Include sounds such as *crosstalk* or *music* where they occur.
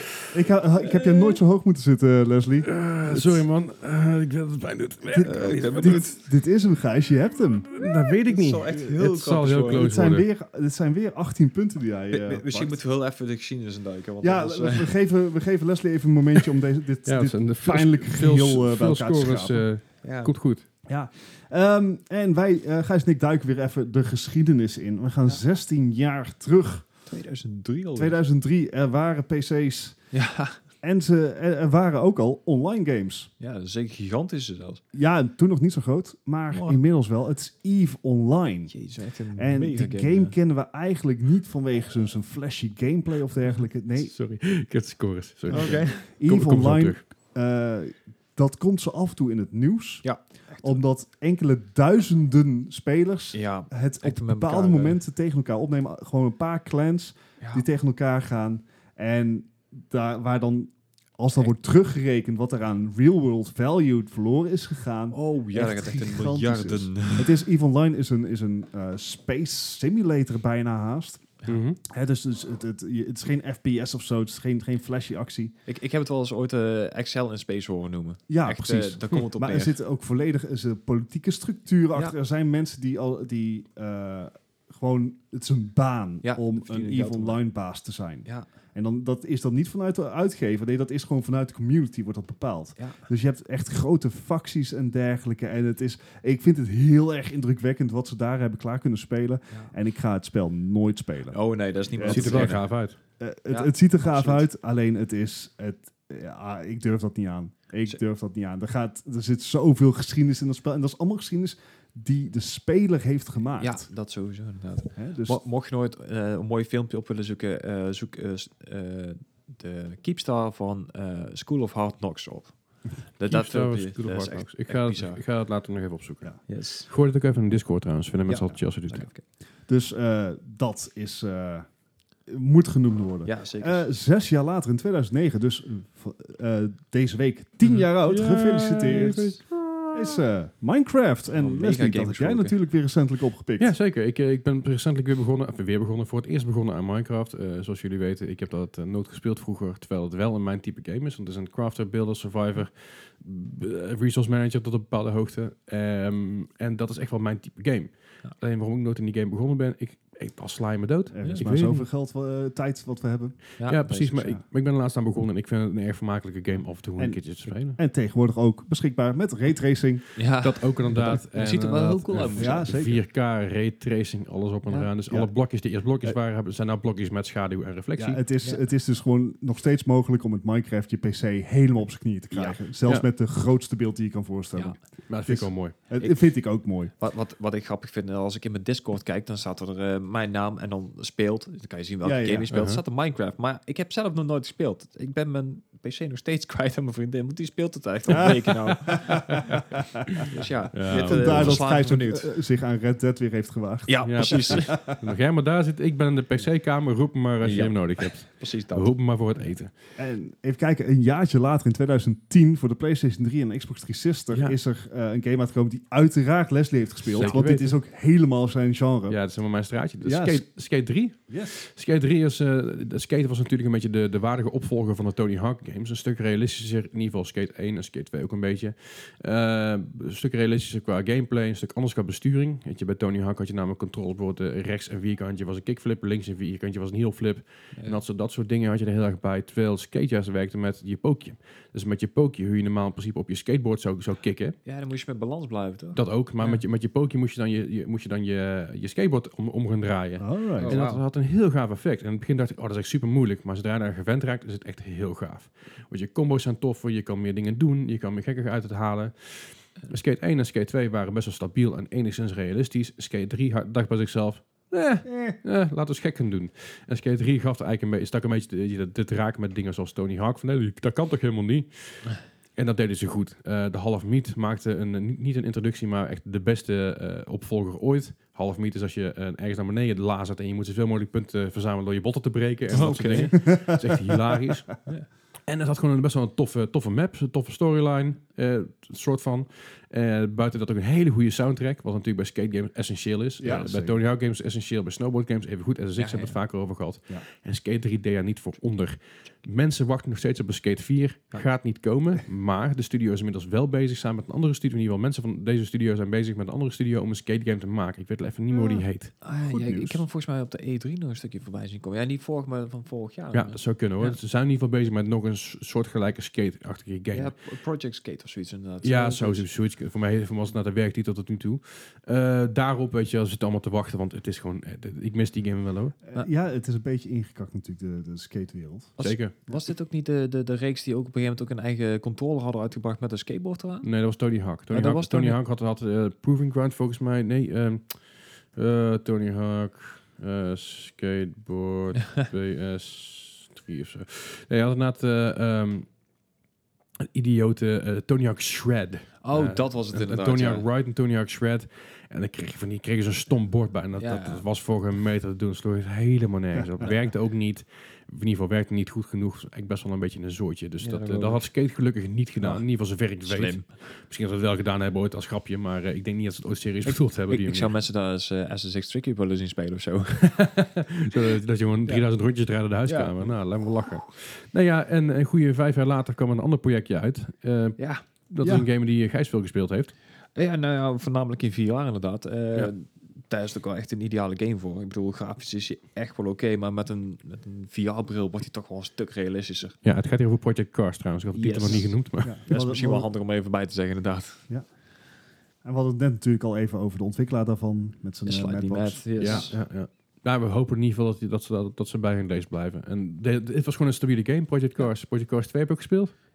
Ik, ha- ik heb je nooit zo hoog moeten zitten, Leslie. sorry man, Eh, ik weet dat het pijn doet. Eh, ik weet het dit- niet. Dit is hem, Gijs. Je hebt hem. Dat weet ik Het niet. zal echt heel het zal grappig heel worden. close Het zijn, worden. weer, het zijn weer 18 punten die jij... eh, Mi- mi- *laughs* Misschien pakt. moeten we heel even de geschiedenis induiken. Want Ja, anders, we, eh, we geven, we geven Leslie even een momentje om *laughs* deze, dit, Ja, het dit zijn de pijnlijke veel, geheel, eh, bij veel elkaar te scores. schrapen. eh, ja. komt goed. Ja, ehm, en wij, eh Gijs en ik, duiken weer even de geschiedenis in. We gaan Ja. 16 jaar terug. 2003 al. 2003, er waren PC's Ja. en ze, er, er waren ook al online games. ja, dat is zeker gigantische zelfs. Ja, toen nog niet zo groot, maar Oh. inmiddels wel. Het is EVE Online. Jezus, echt een En mega die ja. game kennen we eigenlijk niet vanwege zo'n- zo'n flashy gameplay of dergelijke. Nee, Sorry, *laughs* ik heb de scores. Sorry. Oké. Kom- EVE kom zo Online, terug. eh, dat komt zo af en toe in het nieuws. Ja, omdat enkele duizenden spelers Ja. het op Echt met bepaalde elkaar, eh, momenten tegen elkaar opnemen. Gewoon een paar clans ja. die tegen elkaar gaan. En daar, waar dan, als dat Echt. wordt teruggerekend wat er aan real world value verloren is gegaan. Oh ja, Echt dat gaat echt een gigantisch is. *laughs* miljarden. Het is, EVE Online is een, is een eh, space simulator bijna haast. Mhm. Hè, dus dus het, het, je- het is geen FPS of zo, het is geen, geen flashy actie. Ik, ik heb het wel eens ooit eh, Excel in Space horen noemen. Ja, echt, eh, precies. daar komt het op maar er neer. zitten ook volledig is er politieke structuren Ja. achter. Er zijn mensen die, al, die eh, gewoon... Het is een baan Ja, om een verdienen EVE geld om. Online baas te zijn. Ja, En dan, dat is dan niet vanuit de uitgever. Nee, dat is gewoon vanuit de community wordt dat bepaald. ja. Dus je hebt echt grote facties en dergelijke. En het is, ik vind het heel erg indrukwekkend wat ze daar hebben klaar kunnen spelen. ja. En ik ga het spel nooit spelen. Oh nee, dat is niet Ja, meer Ziet te er wel zeggen. gaaf uit. Eh, het, Ja, het ziet er gaaf absoluut. uit, alleen het is... Het, ja, ik durf dat niet aan. Ik Ze- durf dat niet aan. Er, gaat, er zit zoveel geschiedenis in dat spel. En dat is allemaal geschiedenis die de speler heeft Ja, gemaakt. dat sowieso inderdaad. Hè, dus Mo- mocht je nooit eh, een mooi filmpje op willen zoeken, eh, zoek eh, s- eh, de Keepstar van eh, School of Hard Knocks op. Dat, dat Keepstar filmpje, was School of dat is Hard echt- Knocks. Ik echt ga het- bizar. ik ga het later nog even opzoeken. Yes. Gooi het ook even in de Discord trouwens. Vinden mensen Ja. altijd als je dit doet. Oké, oké. dus eh, dat is, eh, moet genoemd worden. Ja, zeker. Eh, zes jaar later, in 2009, dus eh, v- eh, deze week Mhm. tien jaar oud, Ja, gefeliciteerd, is eh, Minecraft. En Oh, mega Leslie, dat game heb jij gesproken. natuurlijk weer recentelijk opgepikt. Ja, zeker. Ik, eh, ik ben recentelijk weer begonnen, of weer begonnen, voor het eerst begonnen aan Minecraft. Eh, zoals jullie weten, ik heb dat eh, nooit gespeeld vroeger, terwijl het wel in mijn type game is. Want het is een crafter, builder, survivor, b- eh, resource manager tot een bepaalde hoogte. Ehm, en dat is echt wel mijn type game. Ja. Alleen waarom ik nooit in die game begonnen ben, ik, ik was slime dood. Er is Ik maar weet zoveel geld, eh, tijd wat we hebben. Ja, precies. Maar ik, maar ik ben er laatst aan begonnen en ik vind het een erg vermakelijke game af en toe om En- een keertje te spelen. En tegenwoordig ook beschikbaar met raytracing. Ja, Dat ook inderdaad. Het ziet er wel heel cool uit, moet ik eh, Ja, zeggen. zeker. 4K, raytracing, alles op en Ja. eraan. Dus Ja. alle blokjes die eerst blokjes Eh. waren, hebben- zijn nou blokjes met schaduw en reflectie. Ja, het, is, Ja. het is dus gewoon nog steeds mogelijk om met Minecraft je PC helemaal op zijn knieën te krijgen. Zelfs Ja. met de grootste beeld die je kan voorstellen. Ja. maar dat vind ik wel mooi. Het, Ik- vind ik ook mooi. wat, wat, wat ik grappig vind, eh, als ik in mijn Discord kijk, dan staat er eh, mijn naam en dan speelt. Dan kan je zien welke Ja, ja, game ja. je speelt. Er Uh-huh. staat er Minecraft, maar ik heb zelf nog nooit gespeeld. Ik ben mijn PC nog steeds *laughs* kwijt aan mijn vriendin, want die speelt het echt al een week nou. Dus ja, Ja. dit, eh, Vandaar dat verslaat me Gijs ook, benieuwd. eh, zich aan Red Dead weer heeft gewaagd. Ja, Ja, precies. Mag jij maar daar zitten? Ik ben in de PC-kamer. Roep me maar als je Ja. hem nodig hebt. *laughs* *laughs* precies dat. Roep me maar voor het eten. En even kijken, een jaartje later in 2010 voor de PlayStation 3 en de Xbox 360 Ja. is er eh, een game uitgekomen die uiteraard Leslie heeft gespeeld. Zeker want dit weten. is ook helemaal zijn genre. Ja, dat is helemaal mijn straatje. Dus Ja, skate, skate 3. Skate 3 is... eh, de skate was natuurlijk een beetje de, de waardige opvolger van de Tony Hawk games. Een stuk realistischer. In ieder geval Skate 1 en Skate 2 ook een beetje. Eh, een stuk realistischer qua gameplay. Een stuk anders qua besturing. Weet je, bij Tony Hawk had je namelijk controls. Bijvoorbeeld eh, rechts een vierkantje was een kickflip. Links een vierkantje was een heel flip. En dat soort, dat soort dingen had je er heel erg bij. Terwijl skatejuist werkte met je pookje. Dus met je pookje, hoe je normaal in principe op je skateboard zou, zou kicken... Ja, dan moet je met balans blijven, toch? Dat ook, maar Ja. met, je, met je pookje moest je dan je, je, moest je, dan je, je skateboard om, om gaan draaien. Alright. Oh, en dat wauw. had een heel gaaf effect. En in het begin dacht ik, oh, dat is echt super moeilijk. Maar zodra je daar gewend raakt, is het echt heel gaaf. Want je combo's zijn toffer, je kan meer dingen doen, je kan meer gekkig uit het halen. Skate 1 en Skate 2 waren best wel stabiel en enigszins realistisch. Skate 3 ha- dacht bij zichzelf, eh, Eh, eh, laten we eens gek gaan doen. En Skate 3 gaf er eigenlijk een beetje, stak een beetje de- de- de draak met dingen zoals Tony Hawk. Van, nee, dat kan toch helemaal niet? En dat deden ze goed. Eh, de Half Meat maakte een, een- niet een introductie, maar echt de beste eh, opvolger ooit. Half Meat is als je eh, ergens naar beneden lazert en je moet zoveel mogelijk punten eh, verzamelen door je botten te breken. En dat soort Oké. dingen. Dat is *laughs* echt hilarisch. En er zat gewoon een- best wel een toffe, toffe map, een toffe storyline, eh, soort van. Eh, buiten dat ook een hele goede soundtrack, wat natuurlijk bij skate games essentieel is. Ja, Eh, bij zeker. Tony Hawk games essentieel, bij snowboard games even goed. SSX Ja, hebben we het ja. vaker over gehad. Ja. En skate 3D daar niet voor onder. Mensen wachten nog steeds op een skate 4. Ja. Gaat niet komen, maar de studio is inmiddels wel bezig samen met een andere studio. In ieder geval, mensen van deze studio zijn bezig met een andere studio om een skate game te maken. Ik weet even niet meer hoe die heet. Ah, Goed ja, ik- nieuws. ik heb hem volgens mij op de E3 nog een stukje voorbij zien komen. Ja, niet vorig, maar van vorig jaar. Ja, dat zou kunnen hoor. Oh, Ja. Ze zijn in ieder geval bezig met nog een s- soortgelijke skate-achtige game. ja, Ja, P- Project Skate of zoiets inderdaad. Eh, zo, zo- zoiets. Voor mij, voor mij was het naar de werktitel tot nu toe. Eh, daarop, weet je, als het allemaal te wachten, want het is gewoon... eh, d- Ik mis die game wel hoor. Eh, ja, het is een beetje ingekakt natuurlijk, de, de skatewereld. Was- Zeker. Was dit ook niet de, de, de reeks die ook op een gegeven moment ook een eigen controller hadden uitgebracht met een skateboard eraan? Nee, dat was Tony Hawk. Tony dat Hawk, was Tony Tony- Hawk had, had eh, Proving Ground volgens mij. Nee, ehm, eh, Tony Hawk, eh, *laughs* Skateboard, PS3 of zo. Nee, hij had inderdaad eh, ehm, een idiote eh, Tony Hawk Shred. Oh, Eh, dat was het En- en inderdaad. Tony ja. Hawk Ride en Tony Hawk Shred. En dan kreeg je van die kregen ze een stom bord bij. En dat, Ja, dat, ja. dat was voor een meter te doen. Dat sloeg helemaal nergens *laughs* op. Werkte ook niet. In ieder geval werkte niet goed genoeg. Eigenlijk best wel een beetje een zoortje. Dus Ja, dat, dat eh, dat wel. had Skate gelukkig niet gedaan. Ah, In ieder geval zover ik weet. Slim. Misschien dat we het wel gedaan hebben ooit als grapje. Maar eh, ik denk niet dat ze het ooit serieus bedoeld hebben. op Ik, die ik zou manier. *laughs* mensen daar eens eh, SSX Tricky willen zien spelen of zo. *laughs* Zodat- eh, dat je gewoon 3000 rondjes draait naar de huiskamer. Nou, laat me lachen. Nou ja, en een goede vijf jaar later kwam een ander projectje uit. Eh, ja, dat Ja. is een game die eh, Gijs veel gespeeld heeft. Ja, nou ja, voornamelijk in VR inderdaad. Eh Ja. Daar is het ook wel echt een ideale game voor. Ik bedoel, grafisch is hij echt wel oké, maar met een, met een VR-bril wordt hij toch wel een stuk realistischer. Ja, het gaat hier over Project Cars trouwens. Ik had de titel Yes. nog niet genoemd. Maar Ja. Dat is misschien wel handig om even bij te zeggen, inderdaad. En we hadden het net natuurlijk al even over de ontwikkelaar daarvan. Met zijn eh, Slightly Madbox. mad, yes. Ja, ja, ja. Nou, we hopen in ieder geval dat, die- dat, ze, dat, dat ze bij hun lees blijven. En de- de- het was gewoon een stabiele game, Project Cars. Project Cars 2 heb ik ook gespeeld.